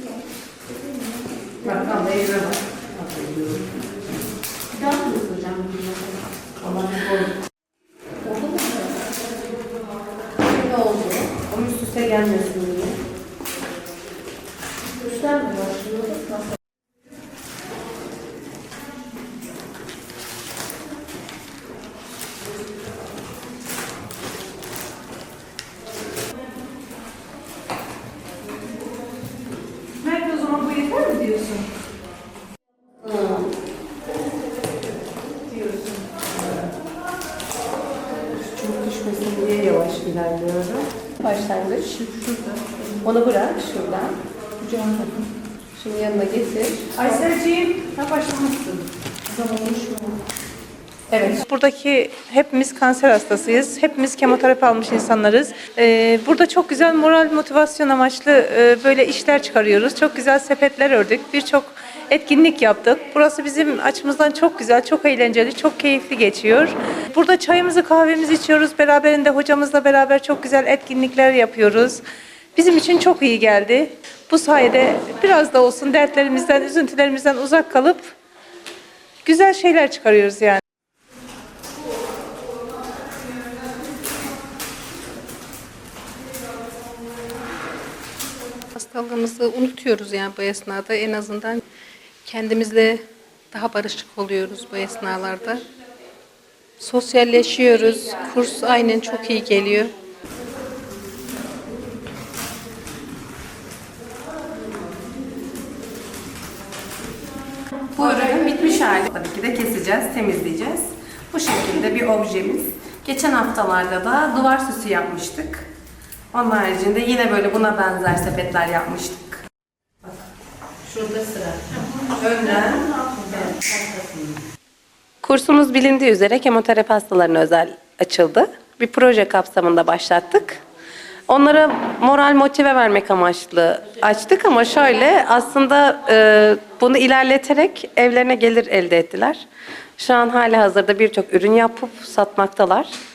Bak al elime bak. Bak ediyorum. Bir daha mı hocam? Aman oldu. Oldu mu? Ne oldu? Ama üst üste gelmesin diye. Üstten mi başlıyorduk? Nasıl? Merve o zaman bu yeter mi? Diyorsun. Düşmesin diye yavaş ilerliyorum. Başlangıç. Şurada. Onu bırak şuradan. Kucağına takın. Şimdi yanına getir. Ayselciğim, ha başlamışsın. Evet. Buradaki hepimiz kanser hastasıyız. Hepimiz kemoterapi almış insanlarız. Ee, burada çok güzel moral motivasyon amaçlı e, böyle işler çıkarıyoruz. Çok güzel sepetler ördük. Birçok etkinlik yaptık. Burası bizim açımızdan çok güzel, çok eğlenceli, çok keyifli geçiyor. Burada çayımızı, kahvemizi içiyoruz. Beraberinde hocamızla beraber çok güzel etkinlikler yapıyoruz. Bizim için çok iyi geldi. Bu sayede biraz da olsun dertlerimizden, üzüntülerimizden uzak kalıp güzel şeyler çıkarıyoruz yani. Hastalığımızı unutuyoruz yani bu esnada. En azından kendimizle daha barışık oluyoruz bu esnalarda. Sosyalleşiyoruz. Kurs aynen çok iyi geliyor. Bu ürünün bitmiş hali. Tabii ki de keseceğiz, temizleyeceğiz. Bu şekilde bir objemiz. Geçen haftalarda da duvar süsü yapmıştık. Onun haricinde yine böyle buna benzer sepetler yapmıştık. Bak, şurada sıra. Önden. Kursumuz bilindiği üzere kemoterapi hastalarına özel açıldı. Bir proje kapsamında başlattık. Onlara moral motive vermek amaçlı açtık ama şöyle aslında e, bunu ilerleterek evlerine gelir elde ettiler. Şu an hali hazırda birçok ürün yapıp satmaktalar.